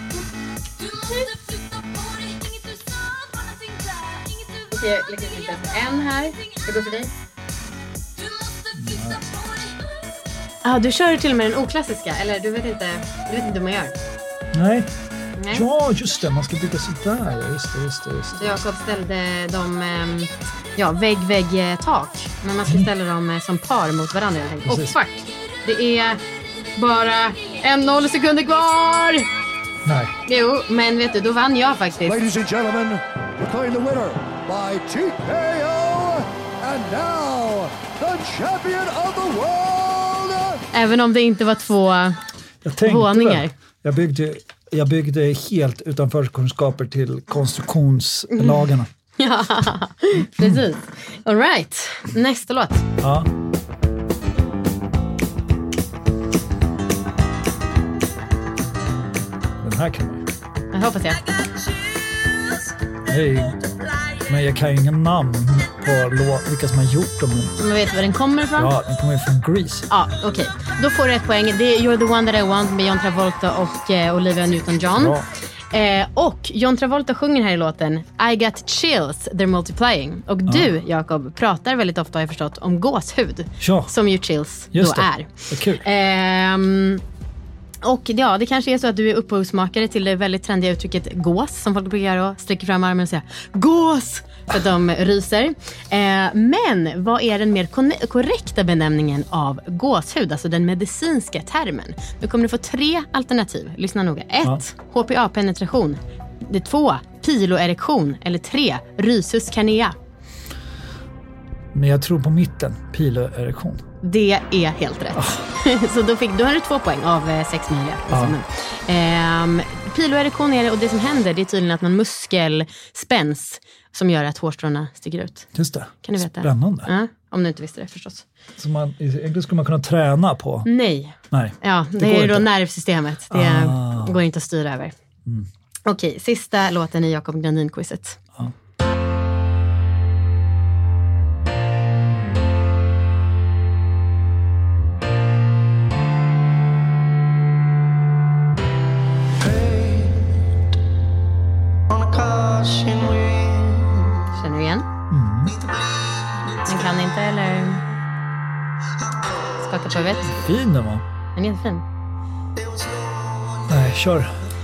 Okej, jag lyckas hitta en här. Ska gå för dig? Du måste flytta på dig Ja, du kör till och med den oklassiska, eller du vet inte, du vet inte hur man gör? nej. Nej. Ja, just det, man ska bygga sådär. Just det, just det. Just Så det. Jakob ställde dem, ehm, ja, vägg, vägg, eh, tak. Men man ska ställa dem eh, som par mot varandra. Och fuck, det är bara en noll sekunder kvar! Nej. Jo, men vet du, då vann jag faktiskt. Ladies and gentlemen, declaring the winner by TKO, and now the champion of the world, Även om det inte var två... Jag Våningar. väl. Jag byggde, jag byggde helt utan förkunskaper till konstruktionslagarna. Ja, precis. All right, nästa låt. Ja. Den här kan man. Jag hoppas jag. Nej, men jag kan ju inga namn på vilka som har gjort dem. Man vet var den kommer ifrån? Ja, den kommer ju från Grease. Ja, okej. Då får du ett poäng. Det är You're the one that I want med John Travolta och eh, Olivia Newton-John. Bra. Eh, och John Travolta sjunger här i låten I got chills, they're multiplying. Och du, Jakob, pratar väldigt ofta har jag förstått om gåshud. Ja. Som ju chills Just då det. är. Vad kul. Ehm, och ja, det kanske är så att du är upphovsmakare till det väldigt trendiga uttrycket gås som folk brukar göra och sträcker fram armen och säga gås för att de ryser. Eh, men vad är den mer korrekta benämningen av gåshud, alltså den medicinska termen? Nu kommer du få tre alternativ. Lyssna noga. Ett, HPA-penetration. Det är två, piloerektion. Eller tre, rhysus carnea. Men jag tror på mitten, piloerektion. Det är helt rätt. Så då, fick, då har du två poäng av eh, sex möjliga. Ja. Ehm, piloerektion är det och det som händer det är tydligen att någon muskel spänns som gör att hårstråna sticker ut. Just det. Kan du veta? Spännande. Ja, om du inte visste det förstås. Så man, egentligen skulle man kunna träna på. Nej. Nej. Ja, det, går är då inte. nervsystemet. Det Ah. Mm. går inte att styra över. Okej, sista låten i Jakob Grandin-quizet. Huvudet. Fin den var. Den är jättefin. Nej, kör.